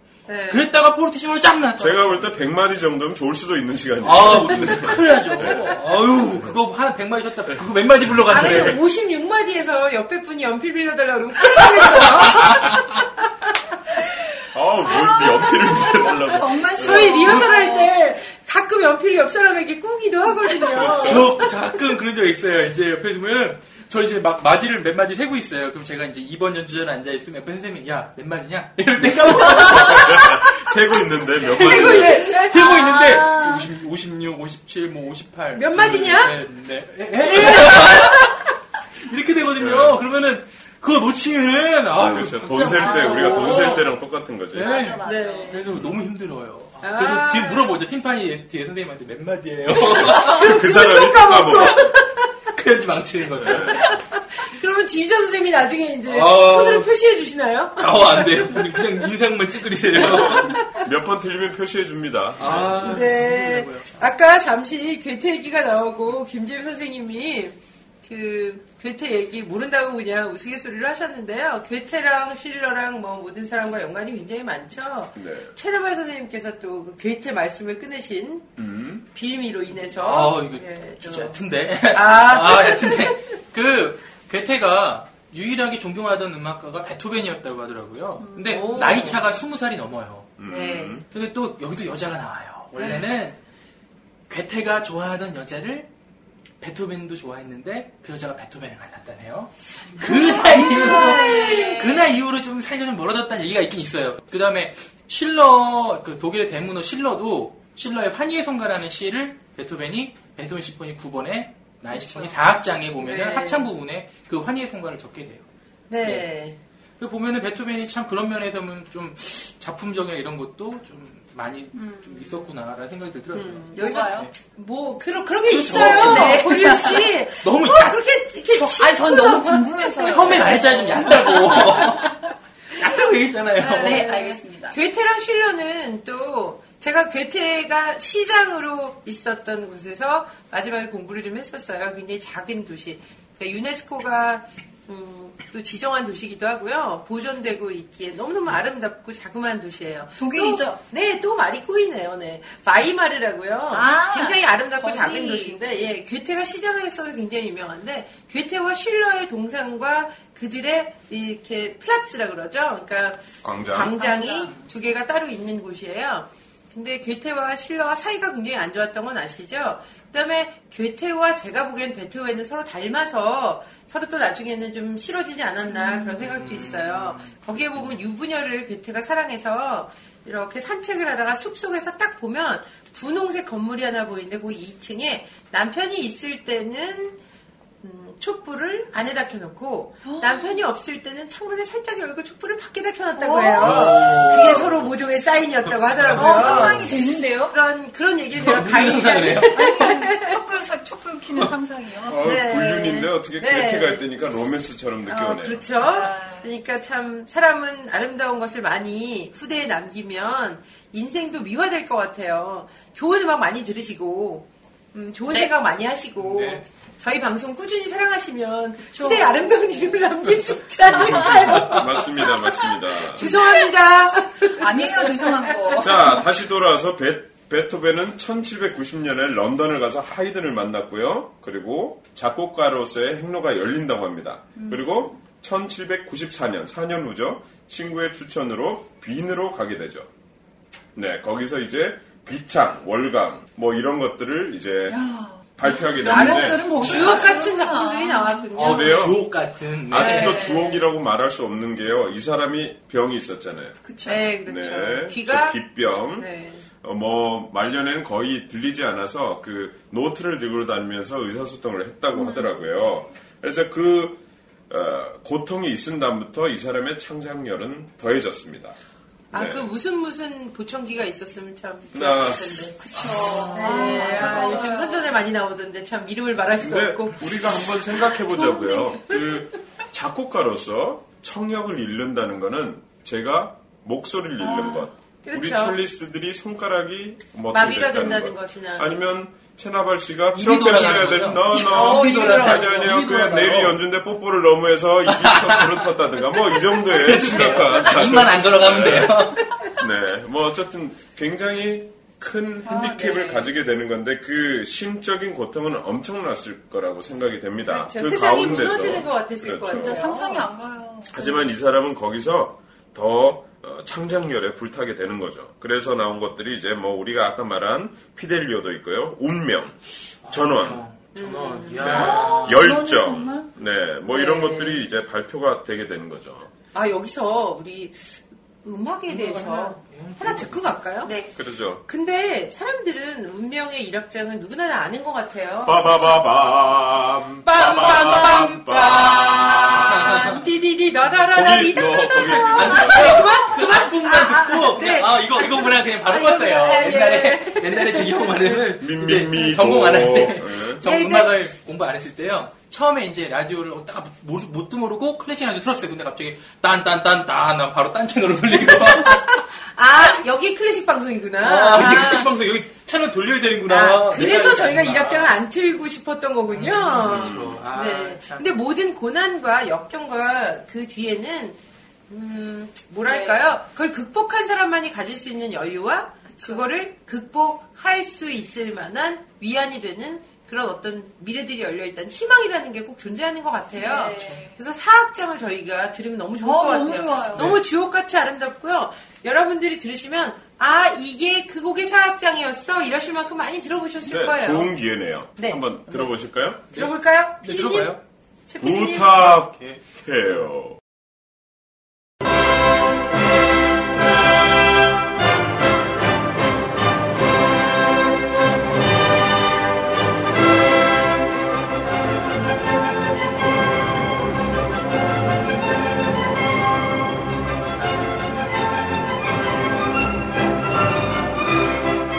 네. 그렇죠. 그랬다가 포르테시모로 쫙 나왔다가. 제가 볼 때 100마디 정도면 좋을 수도 있는 시간이에요. 네. 아우, 큰일 나죠. 아유, 그거 한 100마디 쉬었다. 그거 몇 마디 아, 불러가지고. 근데 56마디에서 옆에 분이 연필 빌려달라고 그러면 끊어버렸어요. 아우, 뭘 연필을 빌려달라고. 정말 싫어. 저희 리허설 할 때 가끔 연필을 옆 사람에게 꾸기도 하거든요. 저 가끔 그런 적 있어요. 이제 옆에 보면 저 이제 막 마디를 몇 마디 세고 있어요. 그럼 제가 이제 2번 연주자로 앉아 있으면 옆에 선생님이 야 몇 마디냐 이럴 때 까먹고 세고 있는데 몇 그리고 마디. 이제 세고 있는데 아. 50, 56, 57, 뭐 58. 몇 마디냐? 예. 네, 네. 에, 에? 이렇게 되거든요. 그러면은 그거 놓치면은 네. 아, 아, 그렇죠. 돈 셀 때, 우리가 돈 셀 때랑 똑같은 거지. 네. 맞아, 맞아. 네. 그래서 너무 힘들어요. 아. 그래서 지금 물어보죠. 팀판이 뒤에 선생님한테 몇 마디예요? 그 사람이 까먹어. 그래야지 망치는 거죠. 네. 그러면 지휘자 선생님이 나중에 이제 아. 손으로 표시해 주시나요? 아, 안 돼요. 그냥 인상만 찌그리세요. 몇 번 틀리면 표시해 줍니다. 아, 네. 아까 잠시 괴테 얘기가 나오고 김재일 선생님이 그 괴테 얘기 모른다고 그냥 우스갯소리를 하셨는데요. 괴테랑 실러랑 뭐 모든 사람과 연관이 굉장히 많죠. 네. 최대발 선생님께서 또그 괴테 말씀을 끊으신 음. 빌미로 인해서 아, 이거 예, 또- 진짜 얕은데. 아, 아, 얕은데. 그, 괴테가 유일하게 존경하던 음악가가 베토벤이었다고 하더라고요. 근데 오. 나이 차가 20살이 넘어요. 음. 네. 근데 또 여기도 여자가 나와요. 원래는 괴테가 좋아하던 여자를 베토벤도 좋아했는데 그 여자가 베토벤을 만났다네요. 그날 이후로 그날 이후로 좀 사이가 좀 멀어졌다는 얘기가 있긴 있어요. 그 다음에 실러 그 독일의 대문호 실러도 실러의 환희의 성가라는 시를 베토벤이 베토벤 시포니 9번에 나의 시포니 4악장에 보면은 네. 합창 부분에 그 환희의 성가를 적게 돼요. 네. 그 보면은 베토벤이 참 그런 면에서 보면 좀 작품적인 이런 것도 좀 많이 좀 있었구나라는 생각이 들더라고요. 음, 여기서 네. 뭐 그런 그런 게 그렇죠. 있어요. 네. 고려 씨. 너무 뭐 얕- 그렇게 이렇게 치- 아니, 전 너무 궁금해서. 처음에 말했잖아요, 좀 얕다고. 얕다고 얘기했잖아요. 네, 알겠습니다. 괴테랑 실러는 또 제가 괴테가 시장으로 있었던 곳에서 마지막에 공부를 좀 했었어요. 굉장히 작은 도시. 그러니까 유네스코가 음, 또 지정한 도시기도 하고요. 보존되고 있기에 너무너무 아름답고 자그마한 도시예요. 독일이죠? 또- 네, 또 말이 꼬이네요. 네. 바이마르라고요. 아, 굉장히 아름답고 거기. 작은 도시인데, 예, 괴테가 시장을 했어서 굉장히 유명한데, 괴테와 실러의 동상과 그들의 이렇게 플라츠라 그러죠. 그러니까 광장. 광장이 광장. 두 개가 따로 있는 곳이에요. 근데 괴테와 실러와 사이가 굉장히 안 좋았던 건 아시죠? 그다음에 괴테와 제가 보기엔 베토벤은 서로 닮아서 서로 또 나중에는 좀 음. 싫어지지 않았나 그런 생각도 있어요. 거기에 보면 유부녀를 괴테가 사랑해서 이렇게 산책을 하다가 숲속에서 딱 보면 분홍색 건물이 하나 보이는데 그 2층에 남편이 있을 때는 음, 촛불을 안에다 켜놓고 어. 남편이 없을 때는 창문을 살짝 열고 촛불을 밖에다 켜놨다고 해요. 그게 서로 모종의 사인이었다고 하더라고요. 어, 상상이 되는데요? 그런 그런 얘기를 제가 상상을 가이드한테 해요? 촛불, 사- 촛불 키는 상상이요. 어, 네. 불륜인데 어떻게 네. 괴테가 있다니까 로맨스처럼 어, 느껴오네요. 그렇죠. 아. 그러니까 참 사람은 아름다운 것을 많이 후대에 남기면 인생도 미화될 것 같아요. 좋은 음악 많이 들으시고 음, 좋은 네. 생각 많이 하시고 네. 저희 방송 꾸준히 사랑하시면 후대에 아름다운 이름을 남길 수 있지 않을까요? 맞습니다, 맞습니다. 죄송합니다. 아니에요, 죄송한 거. 자, 다시 돌아와서 베, 베토벤은 1790년에 런던을 가서 하이든을 만났고요. 그리고 작곡가로서의 행로가 열린다고 합니다. 음. 그리고 1794년, 4년 후죠. 친구의 추천으로 빈으로 가게 되죠. 네, 거기서 이제 비창, 월강, 뭐 이런 것들을 이제 발표하게 네. 되는데 뭐 나름대로 뭐 그렇죠. 거기 주옥 같은 작품들이 나왔군요. 어, 그래요? 주옥 같은. 네. 아직도 네. 주옥이라고 말할 수 없는 게요. 이 사람이 병이 있었잖아요. 그쵸. 네, 그렇죠. 네, 귀가 저 귓병. 네. 어, 뭐 말년에는 거의 들리지 않아서 그 노트를 들고 다니면서 의사소통을 했다고 하더라고요. 그래서 그 어, 고통이 있은 다음부터 이 사람의 창작력은 더해졌습니다. 아 네. 그 무슨 무슨 보청기가 있었으면 참 나- 좋았을 텐데. 그쵸. 네, 아, 안타까워요. 요즘 선전에 많이 나오던데 참 이름을 말할 수도 근데 없고 우리가 한번 생각해 보자고요. 그 작곡가로서 청력을 잃는다는 거는 제가 목소리를 잃는 것. 우리 그렇죠. 첼리스트들이 손가락이 뭐 마비가 어떻게 됐다는 된다는 것. 것이나. 어, 아니면 채나발 씨가 입이 트럼펫을 돌아가는 해야 되는 거죠? 너너 입이 돌아가는 거. 아니요 입이 그 돌아가요. 내리 연주인데 뽀뽀를 너무 해서 입이 턱으로 텄다든가 뭐 이 네. 정도의 심각한 입만 안 돌아가면 돼요. 네, 뭐 어쨌든 굉장히 큰 아, 핸디캡을 네. 가지게 되는 건데 그 심적인 고통은 엄청났을 거라고 생각이 됩니다. 그 그렇죠. 그렇죠. 세상이 무너지는 것 같았을 것 진짜 같아요. 상상이 안 가요. 하지만 이 사람은 거기서 더 어, 창작열에 불타게 되는 거죠. 그래서 나온 것들이 이제 뭐 우리가 아까 말한 피델리오도 있고요, 운명, 전원, 아, 전원. 네. 아. 이야. 정말? 열정, 네, 뭐 이런 네. 것들이 이제 발표가 되게 되는 거죠. 아 여기서 우리 음악에 대해서 하나, 예. 하나 듣고 갈까요? 네. 그렇죠. 근데 사람들은 운명의 일악장은 누구나 다 아는 것 같아요. 빠바바밤, 빰빰빰빰 디디디 너라라라 거기 디 너 거기 안 그만 그만 만 듣고 아, 네. 그냥, 아 이거 이거 그냥 그냥 바로 아, 이거 껐어요. 그냥, 옛날에 옛날에 저기 형 말에는 이제 민민미 전공 안 할 때 예. 전 예, 음악을 공부 안 했을 때요. 처음에 이제 라디오를 어, 딱 못도 모르고 클래식 라디오 틀었어요. 근데 갑자기 딴딴딴딴 나 바로 딴 채널로 돌리고 아 여기 클래식 방송이구나. 아, 이게 아. 클래식 방송 여기 채널 돌려야 되는구나. 아, 그래서 내가 저희가 이랬구나. 이락장을 안 틀고 싶었던 거군요. 그렇죠. 아, 네. 참. 근데 모든 고난과 역경과 그 뒤에는 음, 뭐랄까요? 그걸 극복한 사람만이 가질 수 있는 여유와 그거를 극복할 수 있을 만한 위안이 되는 그런 어떤 미래들이 열려 있다는 희망이라는 게 꼭 존재하는 것 같아요. 네. 그래서 사악장을 저희가 들으면 너무 좋을 어, 것 너무 같아요. 좋아요. 너무 주옥같이 아름답고요. 여러분들이 들으시면 아 이게 그 곡의 사악장이었어 이러실 만큼 많이 들어보셨을 네, 거예요. 좋은 기회네요. 네. 한번 들어보실까요? 들어볼까요? 네, 피디님? 들어봐요. 예. 최 피디님? 부탁해요. 이렇게.